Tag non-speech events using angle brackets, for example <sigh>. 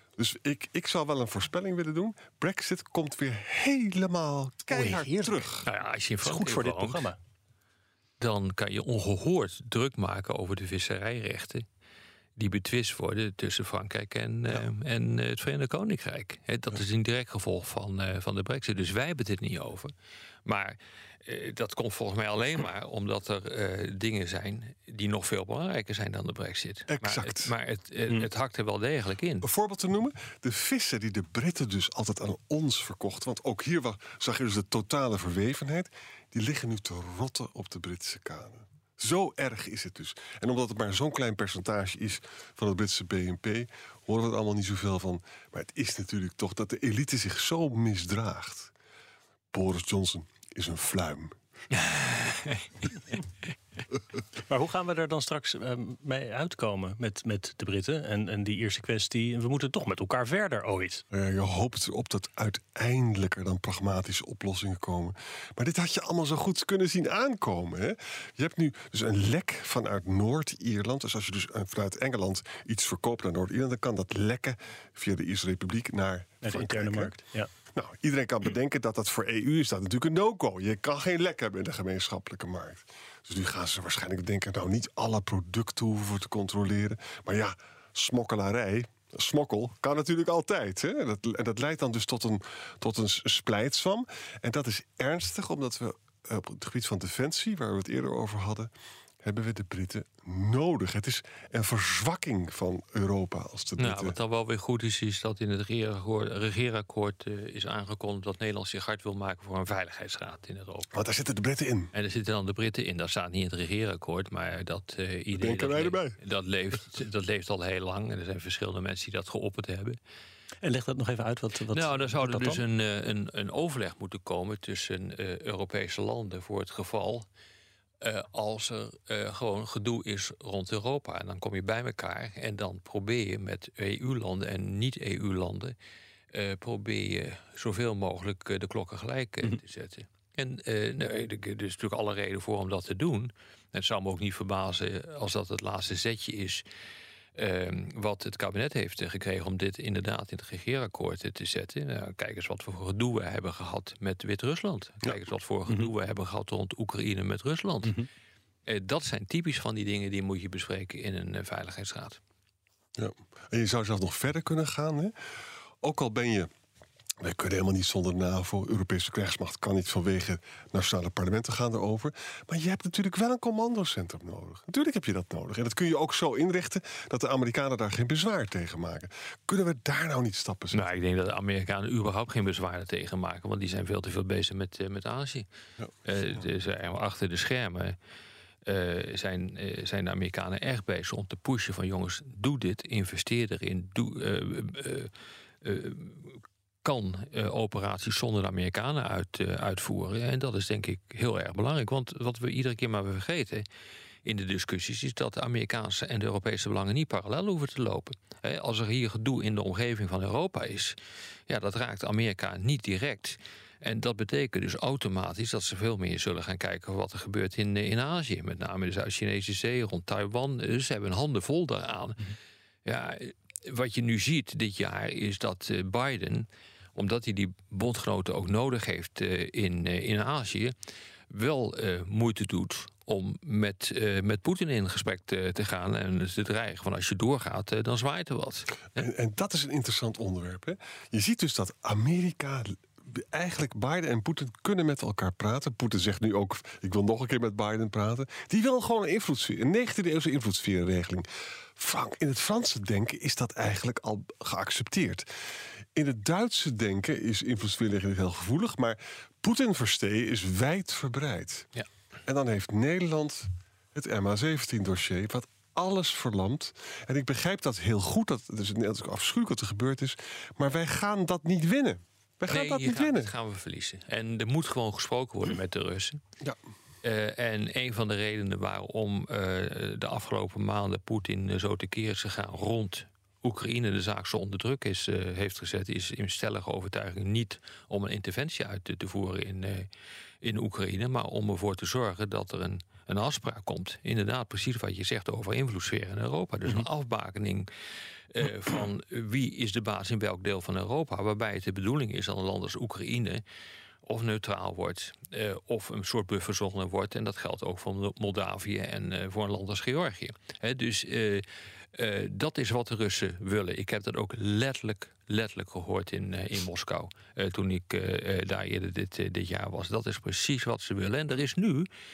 Dus ik, ik zou wel een voorspelling willen doen. Brexit komt weer helemaal keihard terug. Nou ja, als je Dat is goed voor dit woont, programma. Dan kan je ongehoord druk maken over de visserijrechten die betwist worden tussen Frankrijk en, eh, en eh, het Verenigd Koninkrijk. Dat is een direct gevolg van, eh, van de brexit. Dus wij hebben het er niet over. Maar eh, dat komt volgens mij alleen <clears throat> maar omdat er dingen zijn die nog veel belangrijker zijn dan de brexit. Exact. Maar, het, maar het, het hakt er wel degelijk in. Een voorbeeld te noemen. De vissen die de Britten dus altijd aan ons verkochten. Want ook hier wa- zag je dus de totale verwevenheid. Die liggen nu te rotten op de Britse kanen. Zo erg is het dus. En omdat het maar zo'n klein percentage is van het Britse BNP, horen we er allemaal niet zoveel van. Maar het is natuurlijk toch dat de elite zich zo misdraagt. Boris Johnson is een fluim. <laughs> <laughs> Maar hoe gaan we er dan straks eh, mee uitkomen met, met de Britten en, en die eerste kwestie? We moeten toch met elkaar verder ooit. Je hoopt erop dat uiteindelijk er dan pragmatische oplossingen komen. Maar dit had je allemaal zo goed kunnen zien aankomen. Hè? Je hebt nu dus een lek vanuit Noord-Ierland. Dus als je dus eh, vanuit Engeland iets verkoopt naar Noord-Ierland... dan kan dat lekken via de Ierse Republiek naar, Naar de interne markt. Ja. <laughs> Nou, iedereen kan bedenken dat dat voor EU is dat natuurlijk een no-go. Je kan geen lek hebben in de gemeenschappelijke markt. Dus nu gaan ze waarschijnlijk denken... nou, niet alle producten hoeven te controleren. Maar ja, smokkelarij, smokkel kan natuurlijk altijd. Hè? Dat, en dat leidt dan dus tot een, tot een splijtswam. En dat is ernstig, omdat we op het gebied van defensie, waar we het eerder over hadden, hebben we de Britten nodig. Het is een verzwakking van Europa als de Britten... Nou, wat dan wel weer goed is, is dat in het regeerakkoord, uh, is aangekondigd... dat Nederland zich hard wil maken voor een veiligheidsraad in Europa. Want daar zitten de Britten in. En daar zitten dan de Britten in. Dat staat niet in het regeerakkoord, maar dat uh, idee... Dat, wij erbij. Dat leeft, dat leeft al heel lang. En er zijn verschillende mensen die dat geopperd hebben. En leg dat nog even uit. Wat, wat nou, dan zou er dus een, een, een overleg moeten komen tussen uh, Europese landen voor het geval uh, als er uh, gewoon gedoe is rond Europa. En dan kom je bij elkaar en dan probeer je met EU-landen en niet-EU-landen... Uh, probeer je zoveel mogelijk de klokken gelijk -hmm. te zetten. En nee, er is natuurlijk alle reden voor om dat te doen. En het zou me ook niet verbazen als dat het laatste zetje is... Uh, wat het kabinet heeft gekregen om dit inderdaad in het regeerakkoord te zetten. Nou, kijk eens wat voor gedoe we hebben gehad met Wit-Rusland. Kijk eens wat voor gedoe mm -hmm. we hebben gehad rond Oekraïne met Rusland. Mm -hmm. uh, dat zijn typisch van die dingen die moet je bespreken in een uh, veiligheidsraad. Ja. En je zou zelf nog verder kunnen gaan. Hè? Ook al ben je wij kunnen helemaal niet zonder NAVO. Europese krijgsmacht kan niet vanwege nationale parlementen gaan erover. Maar je hebt natuurlijk wel een commandocentrum nodig. Natuurlijk heb je dat nodig. En dat kun je ook zo inrichten dat de Amerikanen daar geen bezwaar tegen maken. Kunnen we daar nou niet stappen zetten? Nou, ik denk dat de Amerikanen überhaupt geen bezwaar tegen maken. Want die zijn veel te veel bezig met, uh, met Azië. Ja. Uh, dus, achter de schermen. Uh, zijn, uh, zijn de Amerikanen erg bezig om te pushen van jongens, doe dit, investeer erin, doe, uh, kan uh, operaties zonder de Amerikanen uit, uh, uitvoeren. En dat is denk ik heel erg belangrijk. Want wat we iedere keer maar vergeten in de discussies... is dat de Amerikaanse en de Europese belangen niet parallel hoeven te lopen. He, als er hier gedoe in de omgeving van Europa is... ja, dat raakt Amerika niet direct... En dat betekent dus automatisch dat ze veel meer zullen gaan kijken wat er gebeurt in, in Azië. Met name de Zuid-Chinese Zee, rond Taiwan. Dus ze hebben handen vol daaraan. -hmm. Ja, wat je nu ziet dit jaar is dat Biden omdat hij die bondgenoten ook nodig heeft uh, in, uh, in Azië, wel uh, moeite doet om met, met Poetin in gesprek te, te, gaan en te dreigen van als je doorgaat, dan zwaait er wat. En, en, dat is een interessant onderwerp. Hè? Je ziet dus dat Amerika eigenlijk Biden en Poetin kunnen met elkaar praten. Poetin zegt nu ook, ik wil nog een keer met Biden praten. Die wil gewoon een invloedssfeer, een 19e eeuwse invloedssfeerregeling. Frank, in het Franse denken is dat eigenlijk al geaccepteerd. In het Duitse denken is invloedssfeerregeling heel gevoelig, maar Poetin verstehen is wijdverbreid. Ja. En dan heeft Nederland het MH17-dossier, wat alles verlamt. En ik begrijp dat heel goed, dat het is net afschuwelijk wat er gebeurd is, maar wij gaan dat niet winnen. Wij gaan nee, dat niet gaat, winnen. Dat gaan we verliezen. En er moet gewoon gesproken worden met de Russen. Ja. Uh, en een van de redenen waarom uh, de afgelopen maanden Poetin zo tekeer is gegaan rond Oekraïne de zaak zo onder druk is, uh, heeft gezet, is in stellige overtuiging niet om een interventie uit te, te voeren in, in Oekraïne, maar om ervoor te zorgen dat er een, een afspraak komt. Inderdaad, precies wat je zegt over invloedssfeer in Europa. Dus een afbakening uh, van wie is de baas in welk deel van Europa. Waarbij het de bedoeling is dat een land als Oekraïne of neutraal wordt, uh, of een soort bufferzone wordt. En dat geldt ook voor Moldavië en uh, voor een land als Georgië. He, dus dat is wat de Russen willen. Ik heb dat ook letterlijk, letterlijk gehoord in, in Moskou. toen ik daar eerder dit, dit jaar was. Dat is precies wat ze willen. En er is nu